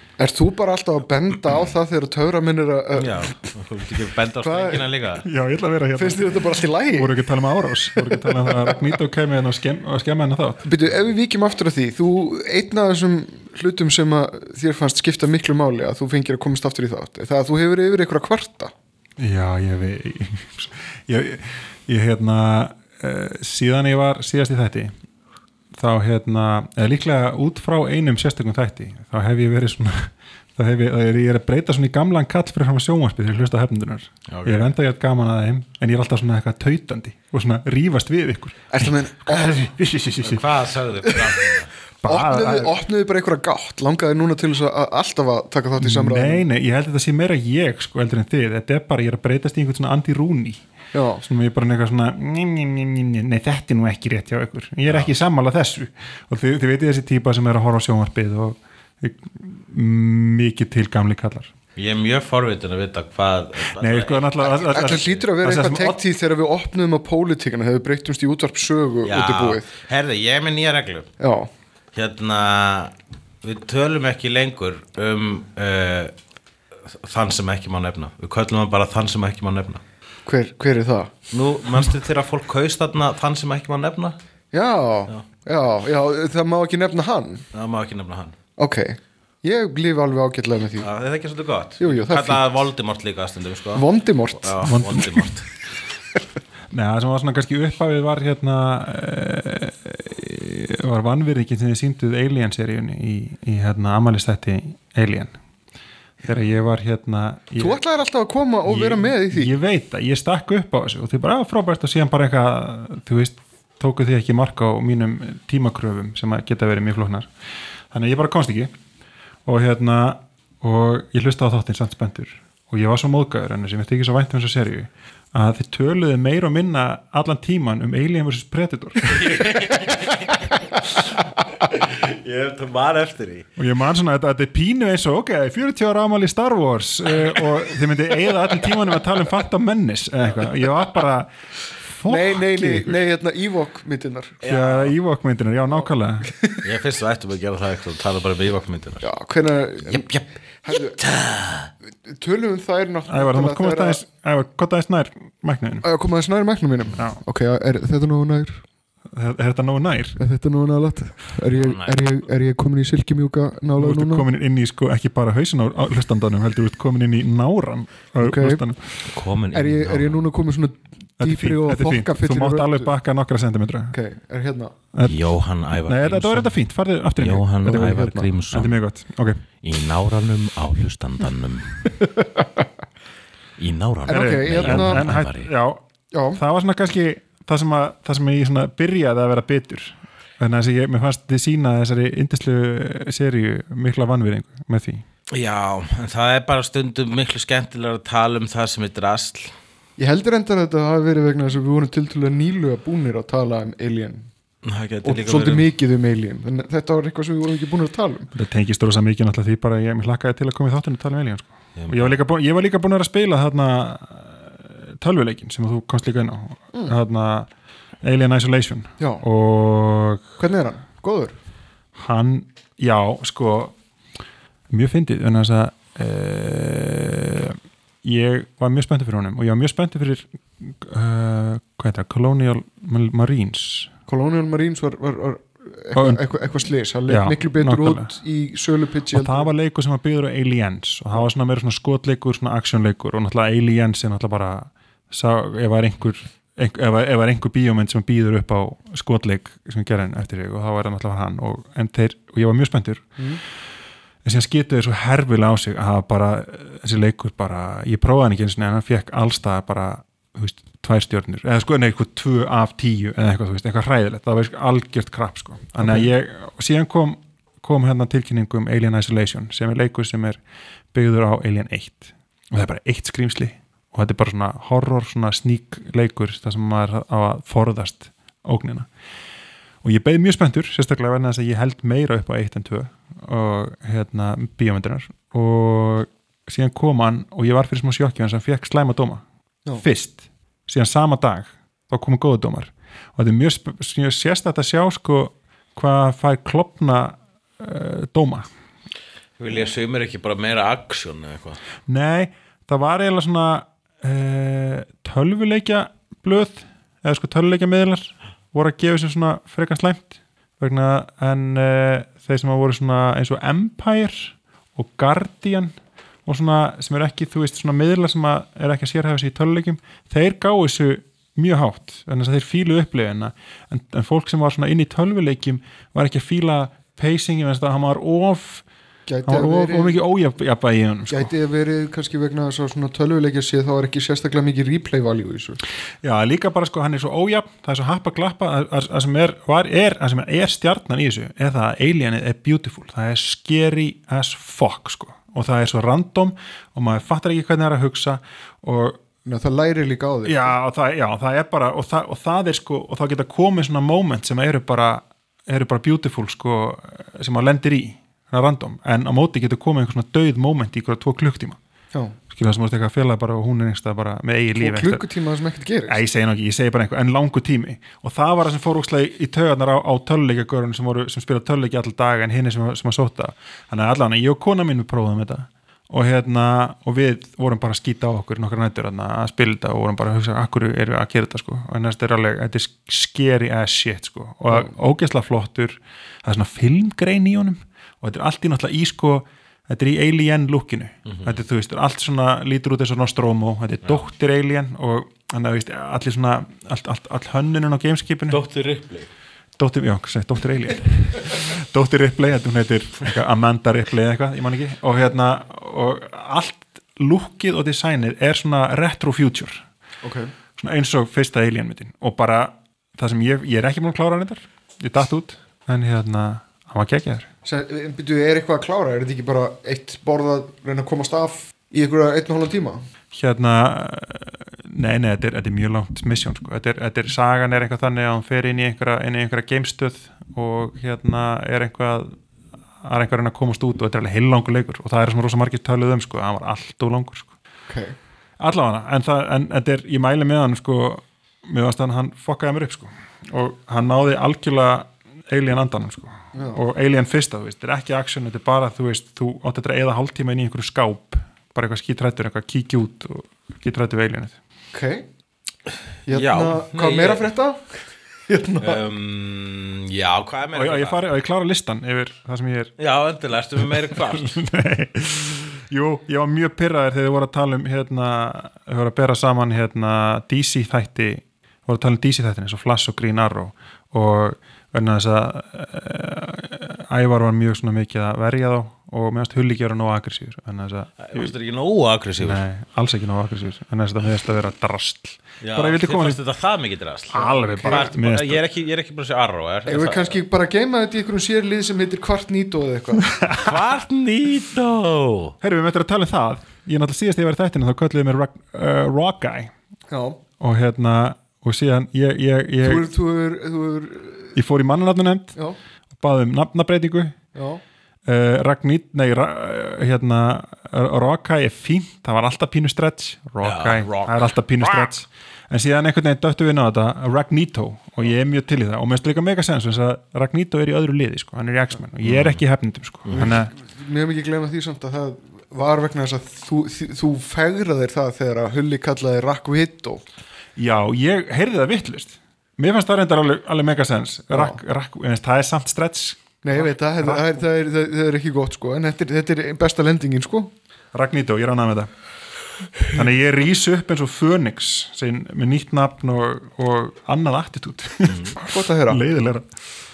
Er þú bara alltaf að benda á það þegar töfra minn er að Já, þú ert ekki að benda á strengina líka. Já, ég ætla að vera hérna. Finnst þér þetta bara allt í lægi? voru ekki að tala um árás? Voru ekki að tala um það að Ragnító kemur hérna og skemm- og skemma hennar þátt? Byrju, ef við víkjum aftur að því, þú einn af þessum hlutum sem að þér fannst skipta miklu máli að þú fengir að komast aftur í þátt er það að þú hefur yfir ykkur að kvarta? Já, ég veit ég, ég hérna uh, síðan ég var síðast í þætti þá hérna, eða líklega út frá einum sérstökum þætti þá hef ég verið svona þá hef ég, ég er að breyta svona í gamlan kall fyrir fram að sjónvarpið þegar ég hlusta hefnundunar Ok. ég er enda ég að gaman að þeim en ég er alltaf svona eitthvað tautandi og svona rífast við ykkur. Með, Hvað sagðu þið? opnuðu, opnuðu bara einhverja gátt. Langaði núna til þess að alltaf að taka þátt í samræðinu Nei, nei, ég held að þetta sé meira ég sko heldur en þið, þetta er bara, ég er að breytast í einhvern svona anti-rúni sem ég bara eitthvað svona nei, þetta er nú ekki rétt hjá ykkur. Ég er ekki sammála þessu. Og þið, þið veitir þessi típa sem er að horfa á sjónvarpið og mikið til gamli kallar. Ég er mjög forvitin að vita hvað Nei, sko, náttúrulega Það hlýtur að vera eitthvað tekt í þegar við opnuðum á pólitíkana hefur breytumst í útvarp sögu út í búið herði, ég er með nýja reglu. Já, Hérna, við tölum ekki lengur um uh, þann sem ekki má nefna. Við köllum hann bara þann sem ekki má nefna hver, hver er það? Nú, mannstu þegar fólk kaust þarna þann sem ekki má nefna? Já, já, já, það má ekki nefna hann. Það má ekki nefna hann. Ok, ég lifi alveg ágætlega með því. Já, það er ekki svolítið gott. Jú, jú, það er Kallaði Voldemort líka stundum, sko. Vondimort Já, Voldemort. Nei, það sem var svona kannski upphafið var hérna e, var vannvirðingin sem þið sínduð Alien-seríunni í, í hérna amalistætti Alien þegar ég var hérna ég, Þú ætlaðir alltaf að koma og vera með í því. Ég veit að ég stakk upp á þessu og þið bara "Ah, frábært. Og síðan bara eitthvað þú veist, tóku þið ekki marka á mínum tímakröfum sem að geta verið mjög flóknar. Þannig að ég bara komst ekki. Og hérna og ég hlusta á þáttinn samt spendur og ég var svo móðgæður en sem ég þykir svo vænt um þessa serju að þið töluðu meira og minna allan tíman um Alien vs Predator Ég hef það bara eftir því. Og ég man svona að þetta er pínu eins og ok, 40 ára ámali Star Wars uh, og þið myndi eigða allir tímanum að tala um Phantom Menace eða eitthvað, ég var bara Nei, nei, nei, ykkur. nei, hérna Ívok myndirnar. Já, Ewok myndinar, já, nákvæmlega. Ég finnst þú ættum að gera það eitthvað og tala bara um ívakkmyndinar Já, hvenær Jöp, jöp Herðu, Tölum um þær náttúrulega Ævar, þú mátt komast þegar- aðeins Ævar, gott aðeins nær aðeins nær mæknum mínum Já. Ok, er þetta nú nær er, er þetta nógu nær Er þetta nú nálægt? Er ég, er, ég, er ég komin í silkimjúka Þú nálega ert núna? komin inn í sko ekki bara hausin á hlustandanum heldur þú ert komin inn í náran á Ok. hlustanum komin Er ég, er ég núna komin svona er fínt, og er fínt. þokkafyllir Þú mátt alveg bakka nokkra sentimetra Ok, er hérna Jóhann Ævar Nei, þetta var þetta fínt, farðu aftur inn í. Jóhann Ævar hérna. Grímsson Þetta er mjög gott, ok í náranum á hlustandanum í náranum En ok, Nei, hérna- en, hætt, Ævari. já, Já, það var svona kannski það sem, að, það sem ég byrjaði að vera bitur þannig að ég, mér fannst þið sína þessari indislu seríu mikla vannvýringu með því. Já, en það er bara stundum miklu skemmtilega að tala um það sem er drasl. Ég heldur enda að þetta hafi verið vegna þess að við vorum tiltölulega nýluga búnir að tala um Alien. Og svolítið verið. mikið um Alien. Að þetta var eitthvað sem við vorum ekki búin að tala um. Það tengist rosa mikið náttúrulega því bara að ég hlakkaði til að koma í þáttinu að tala um Alien sko. Ég- og var, líka búin, ég var líka búin að vera að spila þarna tölvuleikin sem þú komst líka inn á þarna Alien Isolation Já, og hvernig er hann? Góður? hann, já, sko mjög fyndið en þess að e, ég var mjög spenntið fyrir honum og ég var mjög spenntið fyrir uh, hvað heitir það, Colonial Marines Colonial Marines var, var, var eitthvað, eitthvað, eitthvað slis það leit Já, miklu betur nákvæmlega. út í sölupitchi og það var leikur sem var byggður á Aliens og það var svona meira svona skotleikur, svona actionleikur og náttúrulega Aliens er náttúrulega bara sá, ef það er einhver ef það er einhver bíómynd sem býður upp á skotleik sem gerði hann eftir sig og þá var það náttúrulega hann og, en þeir, og ég var mjög spenntur. Mm. en síðan skitu þeir svo herfilega á sig að hafa bara, þessi leikur bara ég prófaði hann ekki eins og hann fekk allstað bara, þú veist, tvær stjörnur. Eða sko, nei, eitthvað tvö af tíu eða eitthvað, þú veist, eitthvað hræðilegt, það var algjört krapp sko, þannig að ég, og síðan kom kom hérna tilkynningu um Alien Isolation sem er leikur sem er byggður á Alien 1 og það er bara eitt skrýmsli og þetta er bara svona horror, svona sník leikur þar sem maður á að forðast ógnina. Og ég beði mjög spenntur, sérstaklega verðin þess að ég held meira upp á 1 en 2 og hérna bíómyndunar og síðan kom hann og ég var fyrir smá sjokki hans að hann fekk slæma dóma. Já. fyrst, síðan sama dag þá komu góða dómar. Og þetta er mjög, sérstætt að sjá sko hvað fær klopna uh, dóma. Vilja sumir ekki bara meira aksjón eða eitthvað? Nei, það var eiginlega svona uh, tölvuleikja blöð eða sko tölvuleikja miðlar voru að gefa sér svona frekar slæmt vegna en uh, þeir sem að voru svona eins og Empire og Guardian og svona sem er ekki, þú veist, svona miðlar sem að er ekki að sérhæfa sér í tölvuleikjum þeir gáðu þessu mjög hátt þess að þeir fílu upplifina en, en fólk sem var svona inn í tölvuleikjum var ekki að fíla pacingin þess að hann var of verið mikið honum sko. gæti að verið kannski vegna þess að svona tölvuleikja sé þá er ekki sérstaklega mikið replay value í þessu Já, líka bara sko, hann er svo ójafn það er svo happa glappa að- að að sem er, var, er, sem er stjarnan í þessu er það að alienið er beautiful það er scary as fuck sko. og það er svo random og maður fattar ekki hvernig það er að hugsa og Ná, það læri líka á þig já, og það, já, það er bara og það, og það er sko, og þá geta komið svona moment sem eru bara, eru bara beautiful sko, sem maður lendir í svona random, en á móti getur komið einhver svona döð moment í ykkur tvo klukktíma skilja það sem voru eitthvað félag bara og hún er einhverstað bara með eigin líf og einhvers- klukkutíma sem ekkert gerist. Æ, ég segi ekki, ég segi bara einhver, en langu tími. Og það var það sem fór úkslega í taugarnar á, á töluleikagörun sem, sem spila töluleiki all dag en hinn sem, sem að sóta þannig að allan, ég og kona mín við prófum þetta. Og hérna, og við vorum bara að skýta á okkur nokkra nættur að spila þetta og vorum bara að hugsa, akkur við að gera þetta sko? Og en þetta er alveg, þetta er scary as shit sko, og ógeðslega flottur. Það er svona filmgrein í honum og þetta er allt í náttúrulega í sko þetta er í alien lookinu. Þetta er, þú veist, allt svona lítur út eins og Nostromo, þetta er dóttir alien og þannig að, þú veist, allir svona allt, allt, allt hönnunum á gameskipinu. Dóttir Ripley. Dóttir, já, segir, dóttir alien. Dóttir Ripley, þetta hún heitir Amanda Ripley eða eitthvað, ég man ekki. Og hérna, og allt lukkið og designið er svona retro future. Ok, svona eins og fyrsta alien myndin. Og bara það sem ég, ég er ekki búin að klára þetta ég datt út, en hérna hann var geggjaður byrju, er eitthvað að klára? Er þetta ekki bara eitt borð að reyna að komast af í einhverja einn og halvan tíma? Hérna nei, nei, þetta er, þetta er mjög langt mission sko. þetta, er, þetta er, sagan er eitthvað þannig að hann fer inn í einhverja, einhverja gamestöð og hérna er það einhver að reyna að komast út og þetta er alveg heilangur leikur og það er svona rosa margir töluð um sko, hann var allt og langur sko. Ok, allavega, en, það, en þetta er, ég mæli með hann sko, mér varst að hann fokkaði mér upp sko, og hann náði algjörlega alien andanum sko Já. og alien fyrsta, þú veist, þetta er ekki action þetta er bara, þú veist, þú átt þetta eða hálftíma inn í einhverju skáp, bara eitthvað skítrættur eitthvað kíkja út og skítrættur við alienið. Ok. Hérna, Já, hvað meira ég- frétta? hérna. um, Já, hvað er og meira ég, og ég, fari, og ég klára listan yfir það sem ég er Já, endilega, ertu með meira hvað Nei, jú, ég var mjög pyrraður þegar þið voru að tala um hérna, þið voru að bera saman hérna DC þætti, voru að tala um DC þættin verðna þess að uh, Ævar var mjög svona mikið að verja þá og meðast hulli gera nóg aggressífur Þú veist ekki nógu aggressífur? Nei, alls ekki nóg aggressífur en þess að meðast að vera drastl Já, bara ég þið fannst þetta það mikið drast Alveg bara, bara- Ég er ekki, ég er ekki búin að segja arro er, Ef við kannski bara geima þetta í einhverjum sérlið sem heitir Kvart Nító eða eitthvað? Hvart nýtó Herru, við möttum að tala um það. Ég er náttúrulega síðast ég var í þættinu þá ég, fór í mannanatnunemnd Já, og baði um nafnabreitingu já, uh, Ragnít, nei ra, uh, hérna, Rockeye er fínt það var alltaf pínu stretch. Já, rock. það er alltaf pínu stretch. En síðan einhvern veginn döttu við inn á þetta Ragnito og ég er mjög til í það. Og mér finnst líka mega sens þess að Ragnito er í öðru liði sko, hann er í X-Men og ég er ekki í hefnindum sko. mér hef ekki glemma því samt að það var vegna þess að þú, þú, þú fegraðir það þegar að Hulli kallaði Rakvito já, ég heyrði það vittlust mér fannst það reyndar alveg, alveg mega sens. Rak, rak, en það er samt stretch. Nei, ég veit það, það, það, það, er, það, það er ekki gott sko. En þetta er, þetta er besta lendingin sko. Ragnito, ég er ánægð með þetta. Þannig að ég rís upp eins og Phoenix sem, með nýtt nafn og, og annað attitút. Gott að heyra. Leiðilega